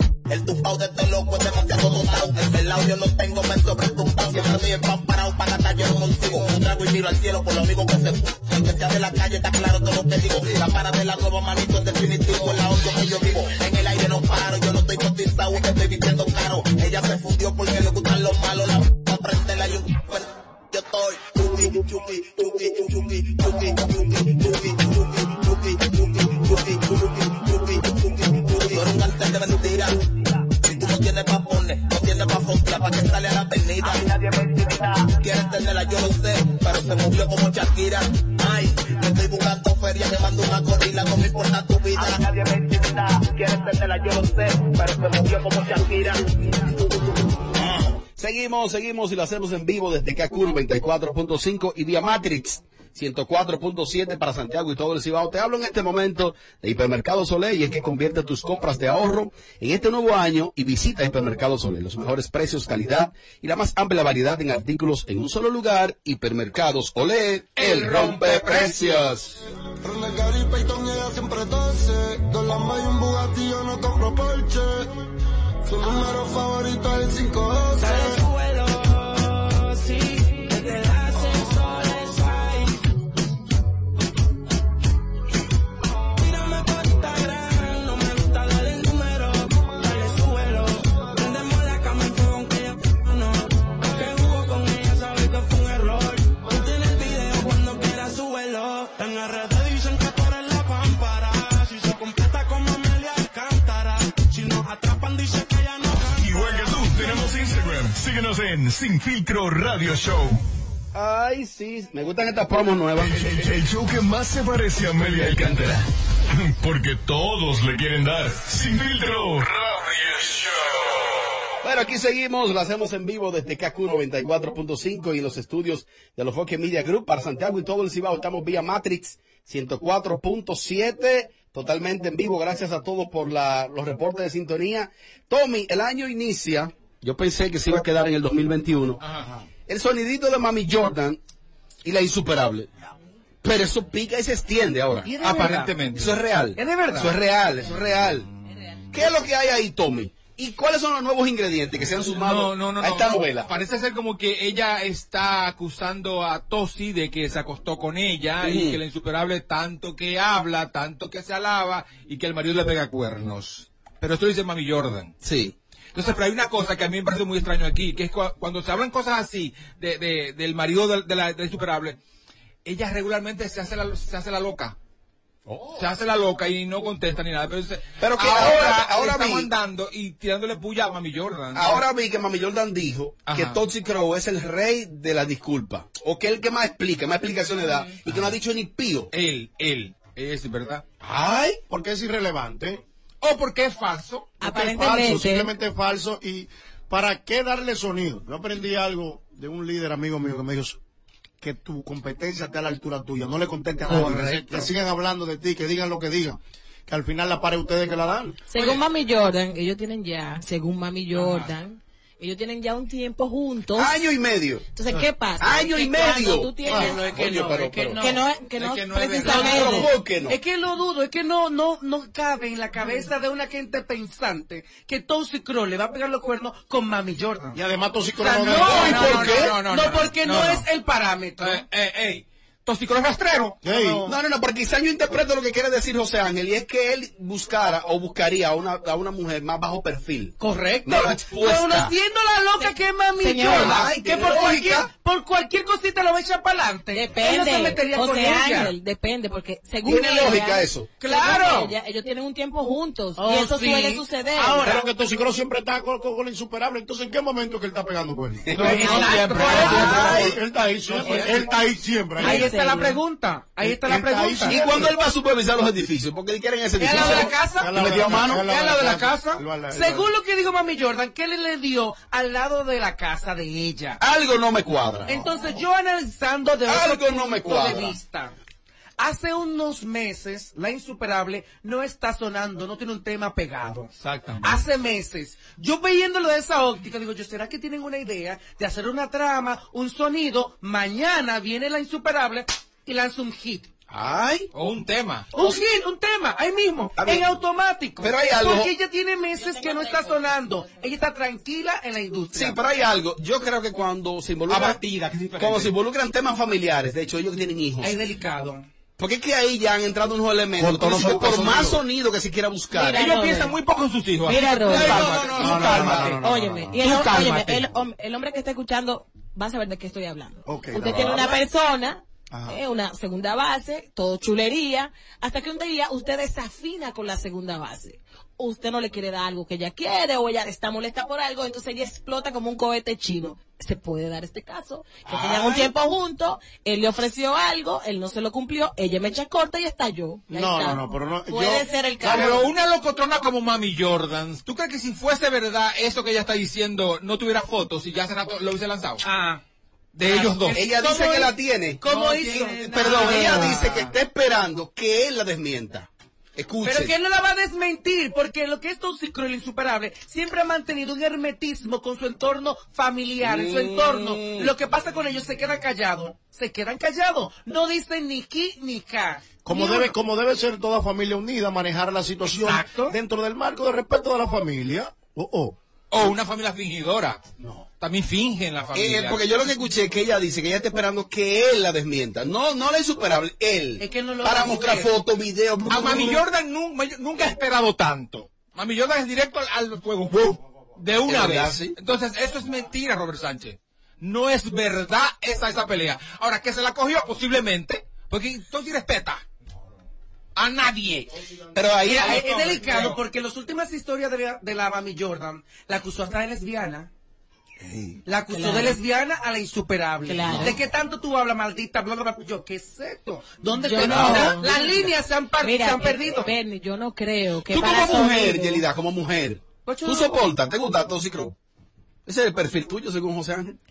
El tumbao de este loco es demasiado dotado. El velado yo no tengo, me sobre tumbao. Siempre estoy empamparado para gastar, yo no consigo. Un trago y miro al cielo por los amigos que se... El que sea de la calle está claro todo lo que digo. La para de la nueva manito es definitivo. En la onda que yo vivo. En el aire no paro, yo no estoy cotizado. Te estoy vistiendo caro. Ella se fundió porque le gustan los malos. La p*** prende la yo... Yo estoy... Tú eres un cartel de mentira. Si tú no tienes papones, no tienes pa' frontear, pa' que sale a la avenida. Quieres tenerla, yo lo sé, pero se movió como Shakira. Ay, me estoy buscando feria, me mando una gorila, no me importa tu vida. nadie me Quieres tenerla, yo lo sé, pero se movió como Shakira. Seguimos, seguimos y lo hacemos en vivo desde Kakur 24.5 y vía Matrix 104.7 para Santiago y todo el Cibao. Te hablo en este momento de Hipermercado Soleil, el que convierte tus compras de ahorro en este nuevo año y visita Hipermercado Soleil. Los mejores precios, calidad y la más amplia variedad en artículos en un solo lugar. Hipermercados Olé, el rompe precios. Renegade y Peyton, ella siempre tose. Dolamba y un Bugatti, yo no compro Porsche. Su número favorito es el 512. Mírame por Instagram, no me gusta darle el número, dale suelo. Prendemos la cama y fuego aunque ya no Escúchanos en Sin Filtro Radio Show. Ay, sí, me gustan estas promos nuevas. El, el show que más se parece a Amelia Alcántara. Porque todos le quieren dar. Sin Filtro Radio Show. Bueno, aquí seguimos, lo hacemos en vivo desde KQ 94.5 y los estudios de los Foque Media Group para Santiago y todo el Cibao. Estamos vía Matrix 104.7, totalmente en vivo. Gracias a todos por la- los reportes de sintonía. Tommy, el año inicia. Yo pensé que se iba a quedar en el 2021. El sonidito de Mami Jordan y la insuperable. Pero eso pica y se extiende ahora. Y es de Aparentemente. verdad. Eso es real. Es de verdad. Eso es real, eso es real. ¿Qué es lo que hay ahí, Tommy? ¿Y cuáles son los nuevos ingredientes que se han No, sumado no, no, a no, esta no. novela? Parece ser como que ella está acusando a Tosi de que se acostó con ella Sí. y que la insuperable tanto que habla, tanto que se alaba y que el marido le pega cuernos. Pero esto dice Mami Jordan. Sí. Entonces, pero hay una cosa que a mí me parece muy extraño aquí, que es cua- cuando se hablan cosas así de, de- del marido de, de la, de la insuperable, ella regularmente se hace la, se hace la loca. Se hace la loca y no contesta ni nada. Pero, se- Pero que ahora- ahora estamos vi- andando y tirándole puya a Mami Jordan. Ahora vi que Mami Jordan dijo Ajá. que Toxic Crow es el rey de la disculpa. O que el que más explica, más explicaciones da. Y que no ha dicho ni pío. Él, él. Es verdad. Ay, porque es irrelevante. O Oh, porque es falso. Porque es Aparentemente. falso, simplemente es falso. ¿Y para qué darle sonido? Yo aprendí algo de un líder amigo mío que me dijo que tu competencia esté a la altura tuya. No le contestes a nadie. Correcto. Que sigan hablando de ti, que digan lo que digan. Que al final la pare ustedes que la dan. Según Mami Jordan, ellos tienen ya, según Mami Jordan, ellos tienen ya un tiempo juntos. Año y medio. Entonces, ¿qué pasa? Año Que y medio. cuando tú tienes- Coño, pero- pero- que no es- que Es no que no es precisamente. verdad. Pero, ¿por qué no? Es que lo dudo, es que no, no, no cabe en la cabeza de una gente pensante que Toxic Crow le va a pegar los cuernos con Mami Jordan. Y además Toxic no, Crow no- no, ¿Y no, por no, qué? No, no, no, porque no, es el parámetro. Eh, eh, ey. Toxicólogo es rastrero. No, no, no, porque quizá yo interpreto lo que quiere decir José Ángel y es que él buscara o buscaría a una, a una mujer más bajo perfil. Correcto. No, expuesta. Conociendo la loca que es Mami Señora, Jordan, que ay, qué por lógica. cualquier, por cualquier cosita lo va a echar para adelante. Él no se metería Depende, con José ella. Ángel, depende, porque según Tiene ella- lógica eso. según Claro. ella, ellos tienen un tiempo juntos Oh, y eso sí. suele suceder. Ahora, pero que Toxic Crow siempre está con, con- con la insuperable. Entonces, ¿en qué momento que él está pegando con él? No, no siempre, no siempre. Él está ahí siempre. Él está ahí siempre. Ahí está la pregunta. Ahí está la Él está ahí pregunta. Y cuando él va a supervisar los edificios, porque él quiere en ese ¿Es edificio. la de la casa? ¿Le metió mano? ¿Es la de la casa? la- Según lo que dijo Mami Jordan, ¿qué le, le dio al lado de la casa de ella? Algo no me cuadra. Entonces, yo analizando de otro Algo no me punto de cuadra. vista. Hace unos meses, La Insuperable no está sonando, no tiene un tema pegado. Exactamente. Hace meses. Yo viéndolo de esa óptica, digo, yo, ¿será que tienen una idea de hacer una trama, un sonido? Mañana viene La Insuperable y lanza un hit. Ay. O un tema. Un hit, un tema, ahí mismo, en automático. Pero hay algo- Porque ella tiene meses que no está sonando. Ella está tranquila en la industria. Sí, pero hay algo. Yo creo que cuando se involucran, Abatida, que es diferente. cuando se involucran temas familiares, de hecho ellos tienen hijos. Es delicado. Porque es que ahí ya han entrado unos elementos. Con todos Entonces, los por sonidos. más sonido que se quiera buscar. Mira, Ellos Robert. piensan muy poco en sus hijos. Mira, no, Robert. no, no, no, no, cálmate. Óyeme, y el, Tú óyeme, cálmate. el hom- el hombre que está escuchando va a saber de qué estoy hablando. Ok, Usted no, tiene no, una no. persona, Ajá. eh, una segunda base, todo chulería, hasta que un día usted desafina con la segunda base. Usted no le quiere dar algo que ella quiere o ella está molesta por algo, entonces ella explota como un cohete chino. Se puede dar este caso, que tenían un tiempo juntos, él le ofreció algo, él no se lo cumplió, ella me echa corta y está yo. Y ahí No, está. no, no, pero no. Puede yo- ser el Ah, caso. Pero una locotrona como Mami Jordan, ¿tú crees que si fuese verdad eso que ella está diciendo, no tuviera fotos y ya hace rato lo hubiese lanzado? Ah. De ellos dos. Ella dice que la tiene. ¿Cómo No hizo? tiene Perdón, nada. Ah. ella dice que está esperando que él la desmienta. Escuche. Eh, Pero que él no la va a desmentir, porque lo que es Toxic el insuperable, siempre ha mantenido un hermetismo con su entorno familiar, en su entorno. Mm. Lo que pasa con ellos se queda callado. Se quedan callados. No dicen ni ki ni ka. Como Ni debe, uno. como debe ser toda familia unida, manejar la situación dentro del marco de respeto de la familia. Oh, oh. O una familia fingidora. No. También fingen la familia. Eh, porque yo lo que escuché es que ella dice que ella está esperando que él la desmienta. No, no la insuperable, él. Es que no lo va para a mostrar hacer. fotos, videos. A Mami Jordan nu- Mami- nunca, ha esperado tanto. Mami Jordan es directo al, al fuego. ¡Buf! De una Es verdad, vez. sí. Entonces, eso es mentira, Robert Sánchez. No es verdad esa, esa pelea. Ahora, que se la cogió posiblemente, porque entonces respeta a nadie. Pero Mira, es, es delicado porque en las últimas historias de, la- de la Mami Jordan la acusó hasta de lesbiana. La acusó Claro. de lesbiana a la insuperable. Claro. ¿De qué tanto tú hablas, maldita? Bla, bla, bla? Yo, ¿qué es esto? ¿Dónde Yo te no. Mira, Las líneas se han, par- Mira, eh, se han perdido. Bernie, yo no creo que Tú para como mujer, sonido- Yelida, como mujer, Ocho. tú soportas, te gusta Toxic Cruz. Ese es el perfil tuyo, según José Ángel.